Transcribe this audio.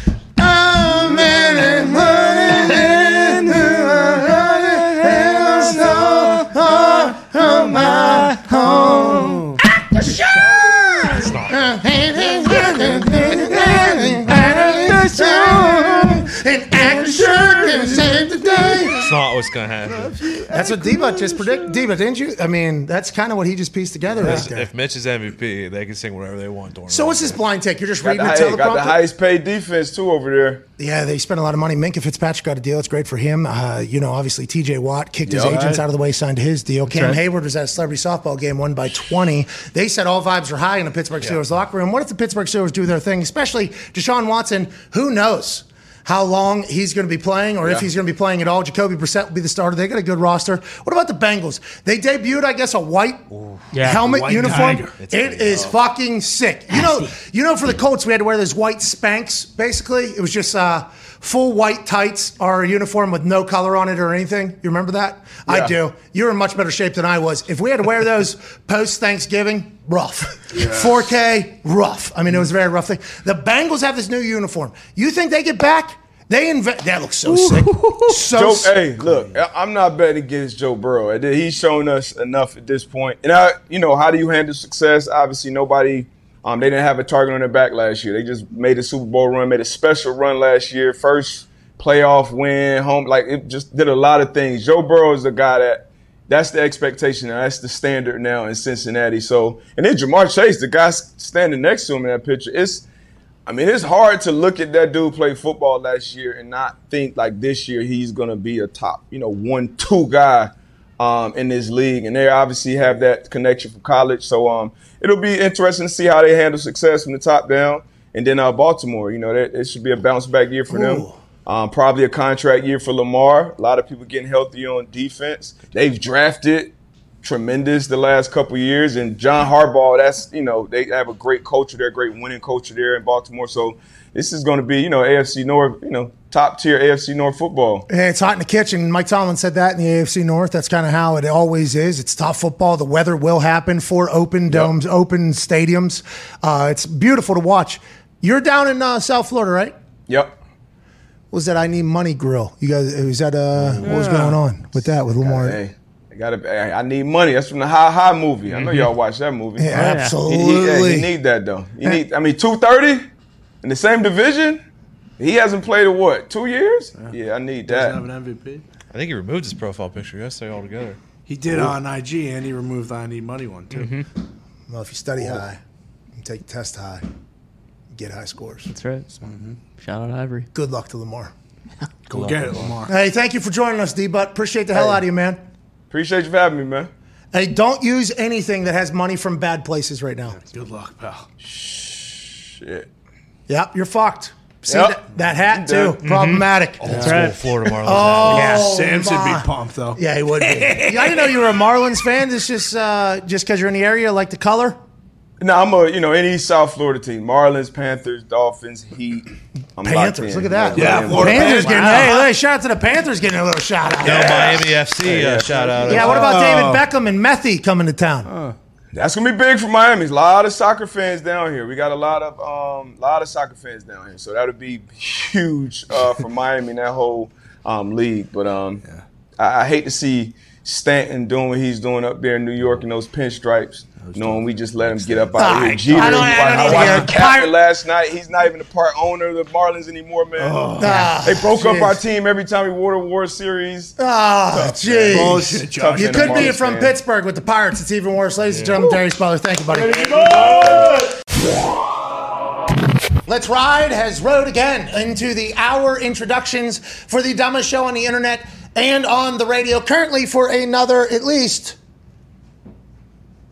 I'm in it, running in it, running in the snow, oh, oh, my home. Acrisure! And Acrisure can save the day. It's not what's gonna happen. That's what Deba just predicted. Deba, didn't you? I mean, that's kind of what he just pieced together right there. If Mitch is MVP, they can sing whatever they want. During So what's this blind take? You're just got, reading the, the high- got the teleprompter. highest paid defense too over there. Yeah, they spent a lot of money. Minka Fitzpatrick got a deal. It's great for him. Uh, you know, obviously T.J. Watt kicked his Yeah. agents out of the way, signed his deal. Cam right. Hayward was at a celebrity softball game, won by 20. They said all vibes are high in the Pittsburgh Steelers locker room. What if the Pittsburgh Steelers do their thing? Especially Deshaun Watson. Who knows? How long he's going to be playing, or if he's going to be playing at all. Jacoby Brissett will be the starter. They got a good roster. What about the Bengals? They debuted, I guess, a white Yeah. helmet White uniform. tiger. It is fucking sick. You know, you know, for the Colts, we had to wear those white Spanx. Basically, it was just uh, full white tights or a uniform with no color on it or anything. You remember that? I Yeah. do. You were in much better shape than I was. If we had to wear those post Thanksgiving, rough. 4K, rough. I mean, it was a very rough thing. The Bengals have this new uniform. You think they get back? They invent. That looks so sick. So Joe, sick. hey, look, I- I'm not betting against Joe Burrow. I- He's shown us enough at this point. And I, you know, how do you handle success? Obviously, nobody. Um, they didn't have a target on their back last year. They just made a Super Bowl run, made a special run last year, first playoff win, home. Like it just did a lot of things. Joe Burrow is the guy that that's the expectation. and That's the standard now in Cincinnati. So, and then Jamar Chase, the guy s- standing next to him in that picture, it's I mean, it's hard to look at that dude play football last year and not think like this year he's going to be a top, you know, one, two guy um, in this league. And they obviously have that connection from college. So um, it'll be interesting to see how they handle success from the top down. And then uh, Baltimore, you know, that, it should be a bounce back year for them. Um, probably a contract year for Lamar. A lot of people getting healthy on defense. They've drafted tremendous the last couple years. And John Harbaugh, that's you know they have a great culture there, great winning culture there in Baltimore. So this is going to be you know AFC North, you know top tier AFC North football. Hey, it's hot in the kitchen. Mike Tomlin said that in the AFC North. That's kind of how it always is. It's top football. The weather will happen for open domes, open stadiums. Uh, it's beautiful to watch. You're down in uh, South Florida, right? Yep. What was that I Need Money Grill? You guys, it was that uh, what was going on with that with Lamar? Hey, I got to. I need money. That's from the High High movie. I know y'all watch that movie. Mm-hmm. Yeah, He- absolutely. He, yeah, he need that though. He need. I mean, two thirty in the same division. He hasn't played in what two years? Yeah, I need that. Doesn't have an MVP. I think he removed his profile picture yesterday altogether. He did on IG, and he removed the I Need Money one too. well, if you study high, you take test high, you get high scores. That's right. Shout out Ivory. Good luck to Lamar. mm-hmm. Go get it, Lamar. Hey, thank you for joining us, D. But appreciate the hell Hey. out of you, man. Appreciate you for having me, man. Hey, don't use anything that has money from bad places right now. Good luck, pal. Shit. Yep, you're fucked. See Yep. that, that hat too. Mm-hmm. Done. Problematic. That's right. Florida Marlins. Yeah, Oh, Sam should be my. pumped though. Yeah, he would be. Yeah, I didn't know you were a Marlins fan. This just uh, just because you're in the area, like the color. No, I'm a you know any South Florida team: Marlins, Panthers, Dolphins, Heat. I'm locked Panthers. in. Look at that. Yeah, locked in. Florida Panthers Pan- getting wow. hey, hey, shout out to the Panthers getting a little shout out. No Yeah, Miami FC uh, shout out. uh, what about Oh. Oh. David Beckham and Methy coming to town? That's gonna be big for Miami. A lot of soccer fans down here. We got a lot of um, lot of soccer fans down here, so that'll be huge uh, for Miami and that whole um, league. But um, I, I hate to see Stanton doing what he's doing up there in New York in those pinstripes. Knowing we just let him get up out of I- here. Jeter, I don't- I don't need to I hear watched the captain pirate- last night. He's not even the part owner of the Marlins anymore, man. Ah, They broke up jeez. our team every time we won a World Series. Ah, jeez. Bullshit, Josh. You Being a could be Marlins from fan. Pittsburgh with the Pirates. It's even worse. Ladies and gentlemen, Darius Butler, thank you, buddy. Let's Ride has rode again into the hour introductions for the dumbest show on the internet and on the radio currently for another at least